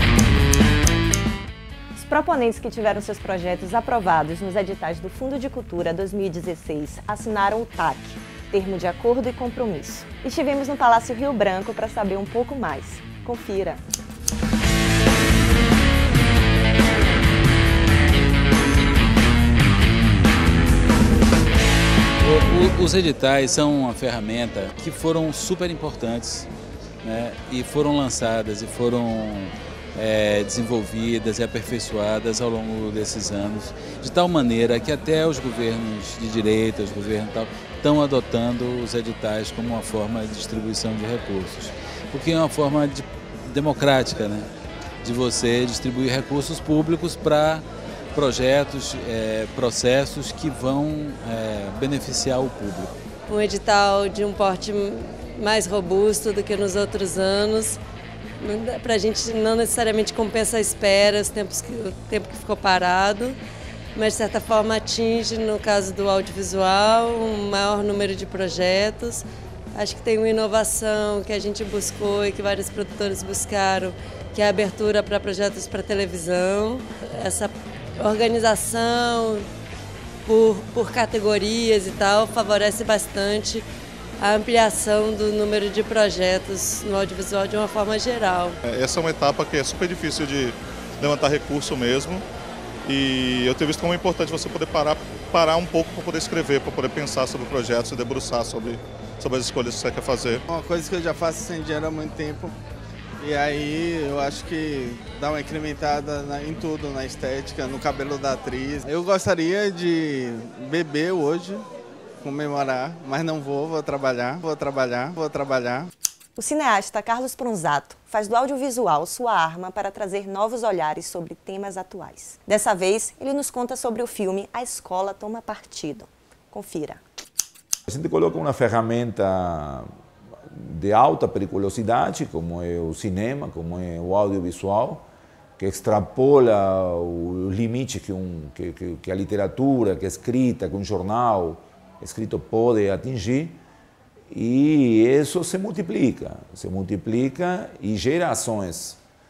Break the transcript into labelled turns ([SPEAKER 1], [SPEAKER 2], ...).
[SPEAKER 1] Os proponentes que tiveram seus projetos aprovados nos editais do Fundo de Cultura 2016 assinaram o TAC, Termo de Acordo e Compromisso. Estivemos no Palácio Rio Branco para saber um pouco mais. Confira!
[SPEAKER 2] Os editais são uma ferramenta que foram super importantes né, e foram lançadas e foram é, desenvolvidas e aperfeiçoadas ao longo desses anos, de tal maneira que até os governos de direita, os governos tal, estão adotando os editais como uma forma de distribuição de recursos, porque é uma forma de, democrática, né, de você distribuir recursos públicos para projetos, é, processos que vão é, beneficiar o público.
[SPEAKER 3] Um edital de um porte mais robusto do que nos outros anos, para a gente não necessariamente compensa a espera, os tempos que, o tempo que ficou parado, mas de certa forma atinge, no caso do audiovisual, um maior número de projetos. Acho que tem uma inovação que a gente buscou e que vários produtores buscaram, que é a abertura para projetos para televisão. Essa organização por, por categorias e tal favorece bastante a ampliação do número de projetos no audiovisual de uma forma geral.
[SPEAKER 4] É, essa é uma etapa que é super difícil de levantar recurso mesmo e eu tenho visto como é importante você poder parar, parar um pouco para poder escrever, para poder pensar sobre o projeto, se debruçar sobre, sobre as escolhas que você quer fazer.
[SPEAKER 5] Uma coisa que eu já faço sem dinheiro há muito tempo e aí eu acho que dá uma incrementada na, em tudo, na estética, no cabelo da atriz. Eu gostaria de beber hoje, comemorar, mas não vou, vou trabalhar, vou trabalhar, vou trabalhar.
[SPEAKER 1] O cineasta Carlos Pronzato faz do audiovisual sua arma para trazer novos olhares sobre temas atuais. Dessa vez, ele nos conta sobre o filme A Escola Toma Partido. Confira.
[SPEAKER 6] A gente coloca uma ferramenta de alta periculosidade, como é o cinema, como é o audiovisual, que extrapola os limites que, um, que, que, que, a literatura, que a escrita, que um jornal escrito pode atingir, e isso se multiplica, se multiplica e gera ações